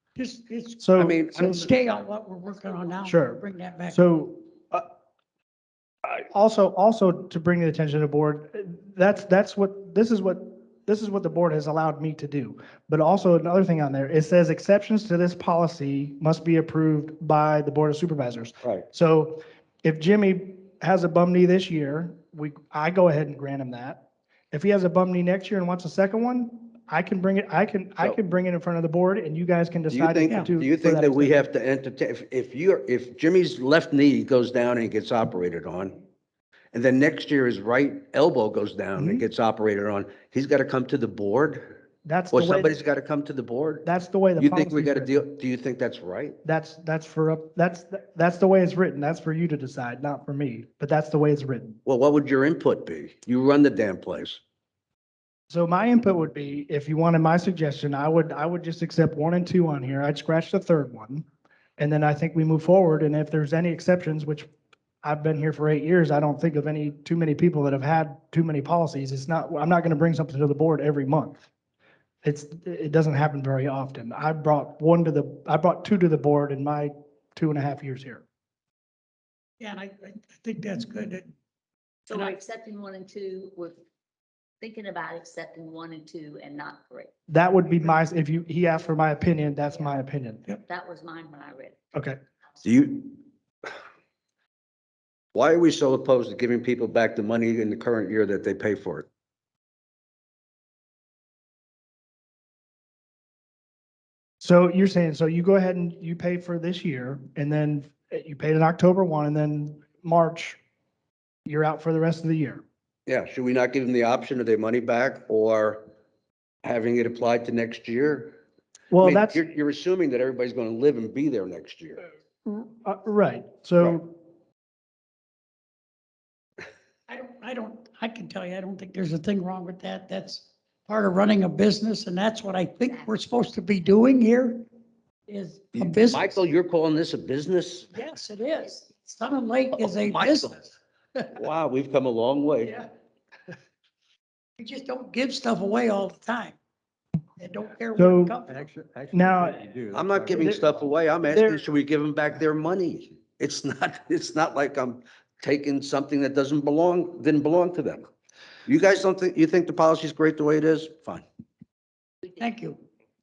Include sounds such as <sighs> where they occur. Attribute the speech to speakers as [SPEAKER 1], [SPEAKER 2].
[SPEAKER 1] just, it's,
[SPEAKER 2] so.
[SPEAKER 3] I mean,
[SPEAKER 2] so-
[SPEAKER 1] stay on what we're working on now.
[SPEAKER 2] Sure.
[SPEAKER 1] Bring that back.
[SPEAKER 2] So, uh, also, also to bring the attention of the board, uh, that's, that's what, this is what, this is what the board has allowed me to do. But also another thing on there, it says exceptions to this policy must be approved by the Board of Supervisors.
[SPEAKER 3] Right.
[SPEAKER 2] So if Jimmy has a bum knee this year, we, I go ahead and grant him that. If he has a bum knee next year and wants a second one, I can bring it, I can, I
[SPEAKER 3] So-
[SPEAKER 2] can bring it in front of the board and you guys can
[SPEAKER 3] Do you
[SPEAKER 2] decide.
[SPEAKER 3] think,
[SPEAKER 2] if
[SPEAKER 3] do
[SPEAKER 2] to-
[SPEAKER 3] you
[SPEAKER 2] for
[SPEAKER 3] think that we have
[SPEAKER 2] exception.
[SPEAKER 3] to entertain, if, if you're, if Jimmy's left knee goes down and gets operated on, and then next year his right elbow goes down and
[SPEAKER 2] Mhm.
[SPEAKER 3] gets operated on, he's got to come to the board?
[SPEAKER 2] That's the
[SPEAKER 3] Or
[SPEAKER 2] way,
[SPEAKER 3] somebody's got to come to the board?
[SPEAKER 2] that's the way the
[SPEAKER 3] You think we
[SPEAKER 2] policy's
[SPEAKER 3] got to
[SPEAKER 2] written.
[SPEAKER 3] deal, do you think that's right?
[SPEAKER 2] That's, that's for, up. that's, that's the way it's written. That's for you to decide, not for me, but that's the way it's written.
[SPEAKER 3] Well, what would your input be? You run the damn place.
[SPEAKER 2] So my input would be, if you wanted my suggestion, I would, I would just accept one and two on here. I'd scratch the third one. And then I think we move forward. And if there's any exceptions, which I've been here for eight years, I don't think of any, too many people that have had too many policies. It's not, I'm not going to bring something to the board every month. It's, it doesn't happen very often. I brought one to the, I brought two to the board in my two and a half years here.
[SPEAKER 1] Yeah, and I, I think that's good. that-
[SPEAKER 4] so
[SPEAKER 1] And
[SPEAKER 4] we're
[SPEAKER 1] I-
[SPEAKER 4] accepting one and two, we're thinking about accepting one and two and not three.
[SPEAKER 2] That would be my, if you, he asked for my opinion, that's my opinion.
[SPEAKER 4] That was mine when I read it.
[SPEAKER 2] Okay.
[SPEAKER 3] Do you? <sighs> Why are we so opposed to giving people back the money in the current year that they pay for it?
[SPEAKER 2] So you're saying, so you go ahead and you pay for this year and then eh, you paid in October one and then March, you're out for the rest of the year.
[SPEAKER 3] Yeah, should we not give them the option of their money back or having it applied to next year? I
[SPEAKER 2] Well,
[SPEAKER 3] mean,
[SPEAKER 2] that's,
[SPEAKER 3] You're, you're assuming that everybody's going to live and be there next year.
[SPEAKER 2] uh, right. So
[SPEAKER 1] I don't, I don't, I can tell you, I don't think there's a thing wrong with that. That's part of running a business and that's what I think we're supposed to be doing here is a business.
[SPEAKER 3] Michael, you're calling this a business?
[SPEAKER 1] Yes, it is. Sun and Lake is a
[SPEAKER 3] Oh, Michael.
[SPEAKER 1] business.
[SPEAKER 3] Wow, we've come a long way.
[SPEAKER 1] Yeah. <laughs> You just don't give stuff away all the time. And don't care
[SPEAKER 2] So-
[SPEAKER 1] what company.
[SPEAKER 5] Actually,
[SPEAKER 2] Now-
[SPEAKER 3] I'm not giving stuff away. I'm asking,
[SPEAKER 2] There-
[SPEAKER 3] should we give them back their money? It's not, <laughs> it's not like I'm taking something that doesn't belong, didn't belong to them. You guys don't think, you think the policy's great the way it is? Fine.
[SPEAKER 1] Thank you.